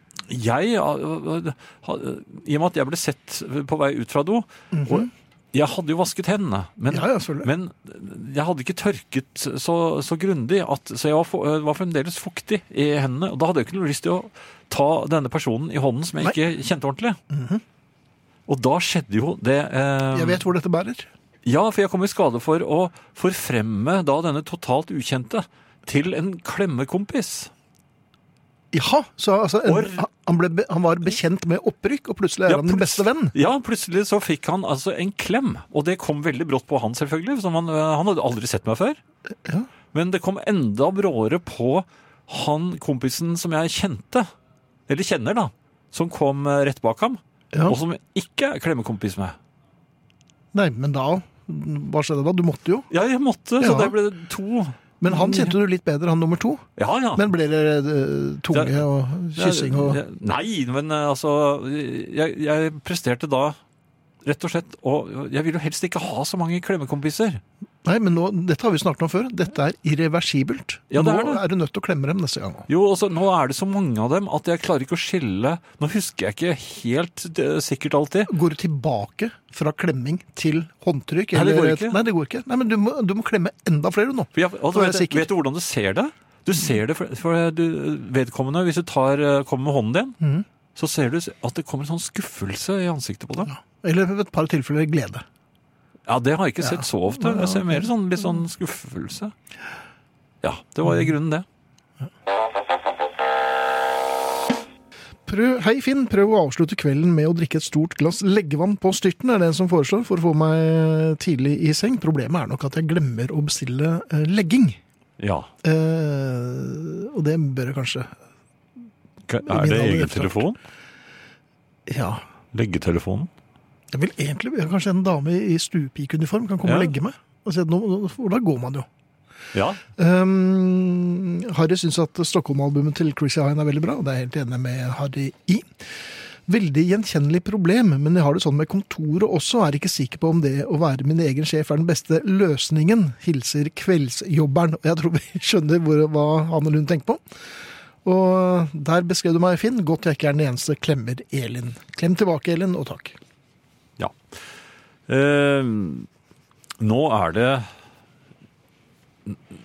jeg, eh, ha- I og med at jeg ble sett på vei ut fra do, og jeg hadde jo vasket hendene, men, Mhm. Ja, ja, selvfølgelig. men jeg hadde ikke tørket så, så grundig, at, så jeg var, fo- eh, var fremdeles fuktig i hendene, og da hadde jeg ikke noe lyst til å ta denne personen i hånden som jeg Nei. Mhm. ikke kjente ordentlig. Og da skjedde jo det eh, Jeg vet hvor dette bærer. ja, for jeg kom i skade for å forfremme da denne totalt ukjente til en klemmekompis. Jaha, så altså, en, Or- han, ble, be- han var bekjent med opprykk, og plutselig er Ja, han den plutselig- beste venn. Ja, plutselig så fikk han altså en klem, og det kom veldig brått på han selvfølgelig, som han, eh, han hadde aldri sett meg før. Ja. Men det kom enda bråere på han kompisen som jeg kjente, eller kjenner da, som kom eh, rett bak ham, Ja. og som jeg ikke er klemmekompis med. Nei, men da, hva skjedde da? Du måtte jo. Ja, jeg måtte, Ja. så det ble to. Men han kjente du litt bedre, han nummer to. Ja, ja. Men ble det eh, tunge Ja. og kyssing og Jeg- Nei, men eh, altså jeg, jeg presterte da rett og slett Og jeg vil jo helst ikke ha så mange klemmekompiser. Nei, men nå, dette har vi snakket om før. Dette er irreversibelt. Ja, det nå er det. er du nødt til å klemme dem neste gang. Jo, altså, Nå er det så mange av dem at jeg klarer ikke å skille Nå husker jeg ikke helt eh, sikkert alltid. Går du tilbake fra klemming til håndtrykk? Nei, det går eller- ikke. Nei, det går ikke. Nei, men du må, du må klemme enda flere nå. For jeg, altså, For jeg er vet, sikker. vet du hvordan du ser det? Du ser det for, for du, vedkommende Hvis du tar, eh, kommer med hånden din, Mm. så ser du at det kommer en sånn skuffelse i ansiktet på dem. Eller ved et par tilfeller glede. Ja, det har jeg ikke sett så ofte. Jeg ser mer sånn, litt sånn skuffelse. Ja, det var Mm. i grunnen det. Prøv, hei Finn, prøv å avslutte kvelden med å drikke et stort glass leggevann på styrten, er det en som foreslår, for å få meg eh, tidlig i seng. Problemet er nok at jeg glemmer å bestille eh, legging. Ja. Eh, og det bør jeg kanskje Er det Min egen allerede telefon? Ja. Leggetelefonen? Jeg vil egentlig, Kanskje en dame i stuepikeuniform kan komme og Ja. legge meg? Og si at nå, for da går man jo. Ja. Um, Harry syns at Stockholm-albumet til Chrissy Hine er veldig bra, og det er jeg helt enig med Harry i. Veldig gjenkjennelig problem, men jeg har det sånn med kontoret også. Er ikke sikker på om det å være min egen sjef er den beste løsningen. Hilser kveldsjobberen. Og jeg tror vi skjønner hvor, hva Hanne Lund tenker på. Og der beskrev du meg, Finn. Godt jeg ikke er den eneste. Klemmer Elin. Klem tilbake, Elin, og takk. ja. Eh, nå er det